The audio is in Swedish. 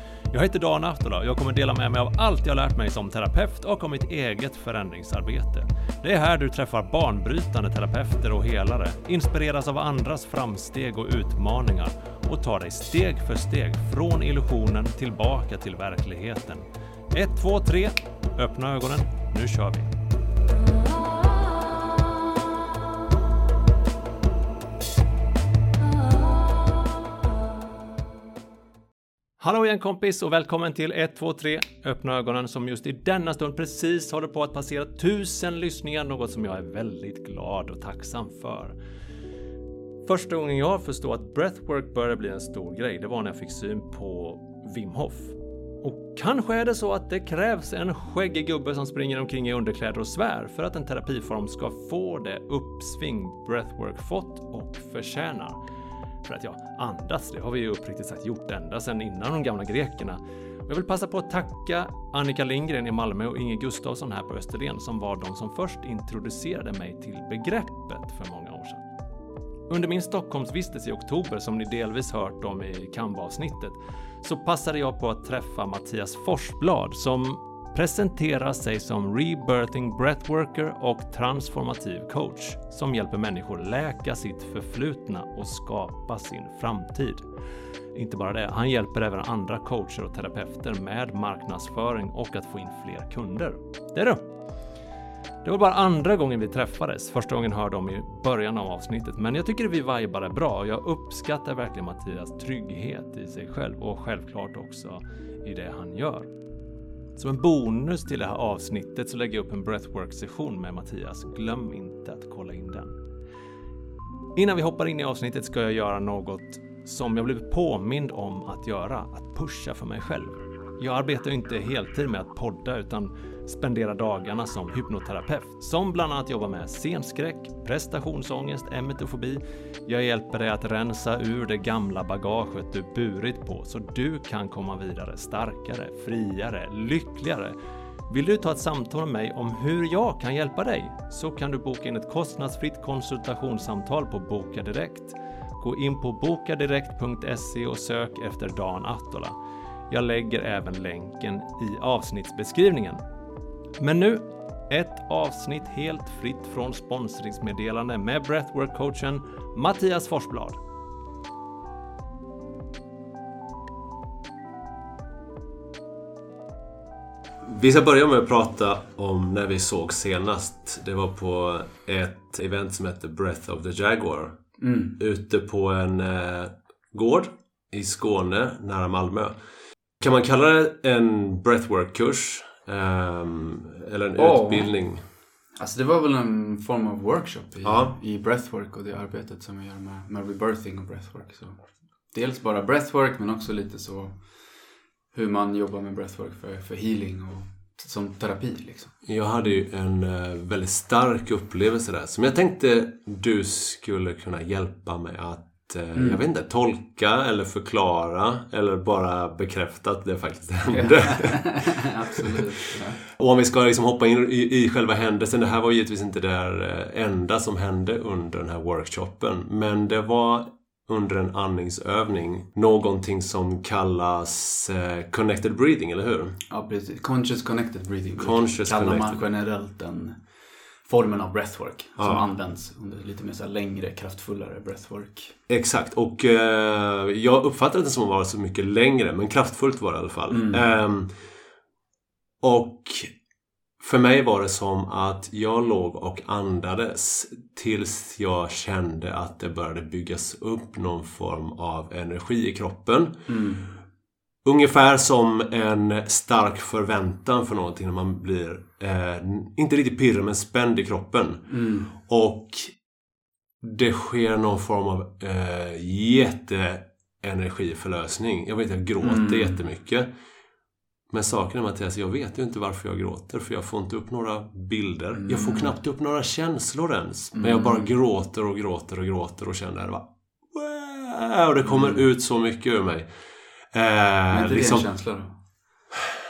Jag heter Dan Ahtola och jag kommer dela med mig av allt jag lärt mig som terapeut och om mitt eget förändringsarbete. Det är här du träffar banbrytande terapeuter och helare, inspireras av andras framsteg och utmaningar och tar dig steg för steg från illusionen tillbaka till verkligheten. 1, 2, 3. Öppna ögonen. Nu kör vi! Hallå igen kompis och välkommen till 1, 2, 3 Öppna ögonen som just i denna stund precis håller på att passera tusen lyssningar, något som jag är väldigt glad och tacksam för. Första gången jag förstod att breathwork började bli en stor grej, det var när jag fick syn på Wim Hof. Och kanske är det så att det krävs en skäggig gubbe som springer omkring i underkläder och svär för att en terapiform ska få det uppsving breathwork fått och förtjänar. För att ja, andas, det har vi ju uppriktigt sagt gjort ända sedan innan de gamla grekerna. Och jag vill passa på att tacka Annika Lindgren i Malmö och Inge Gustafsson här på Österlen som var de som först introducerade mig till begreppet för många år sedan. Under min Stockholmsvistelse i oktober, som ni delvis hört om i Canva-avsnittet, så passade jag på att träffa Mattias Forsblad som presenterar sig som rebirthing breathworker och transformativ coach som hjälper människor läka sitt förflutna och skapa sin framtid. Inte bara det, han hjälper även andra coacher och terapeuter med marknadsföring och att få in fler kunder. Det är du! Det var bara andra gången vi träffades. Första gången hörde om i början av avsnittet, men jag tycker vi vibade bra och jag uppskattar verkligen Mattias trygghet i sig själv och självklart också i det han gör. Som en bonus till det här avsnittet så lägger jag upp en breathwork-session med Mattias. Glöm inte att kolla in den. Innan vi hoppar in i avsnittet ska jag göra något som jag blivit påmind om att göra, att pusha för mig själv. Jag arbetar ju inte heltid med att podda utan spenderar dagarna som hypnoterapeut som bland annat jobbar med scenskräck, prestationsångest, emetofobi. Jag hjälper dig att rensa ur det gamla bagaget du burit på så du kan komma vidare starkare, friare, lyckligare. Vill du ta ett samtal med mig om hur jag kan hjälpa dig så kan du boka in ett kostnadsfritt konsultationssamtal på Boka Direkt. Gå in på bokadirekt.se och sök efter Dan Attola. Jag lägger även länken i avsnittsbeskrivningen. Men nu, ett avsnitt helt fritt från sponsringsmeddelande med breathwork-coachen Mattias Forsblad. Vi ska börja med att prata om när vi såg senast. Det var på ett event som hette Breath of the Jaguar. Mm. Ute på en eh, gård i Skåne, nära Malmö. Kan man kalla det en breathwork-kurs? Ehm, eller en Ja. utbildning? Alltså det var väl en form av workshop i, Ja. i breathwork och det arbetet som vi gör med, med rebirthing och breathwork. Så dels bara breathwork men också lite så hur man jobbar med breathwork för, för healing och som terapi liksom. Jag hade ju en eh, väldigt stark upplevelse där som jag tänkte du skulle kunna hjälpa mig att Mm. jag vet inte, tolka eller förklara eller bara bekräfta att det faktiskt hände. Absolut. Ja. Och om vi ska liksom hoppa in i, i själva händelsen. Det här var givetvis inte det eh, enda som hände under den här workshopen. Men det var under en andningsövning någonting som kallas eh, connected breathing, eller hur? ja, precis. Conscious connected breathing Conscious kallar man generellt den formen av breathwork som Ja. används under lite mer så längre, kraftfullare breathwork. Exakt, och eh, jag uppfattade det som att det var så mycket längre, men kraftfullt var det i alla fall. Mm. Ehm, och för mig var det som att jag låg och andades tills jag kände att det började byggas upp någon form av energi i kroppen. Mm. Ungefär som en stark förväntan för någonting när man blir, eh, inte riktigt pirrig men spänd i kroppen. Mm. Och det sker någon form av eh, jätteenergiförlösning. Jag vet, jag gråter Mm. jättemycket. Men saken är Mattias, jag vet ju inte varför jag gråter. För jag får inte upp några bilder. Jag får Mm. knappt upp några känslor ens. Men jag bara gråter och gråter och gråter och känner bara... "Wow!" Och det kommer Mm. ut så mycket ur mig. Men Eh, inte liksom, det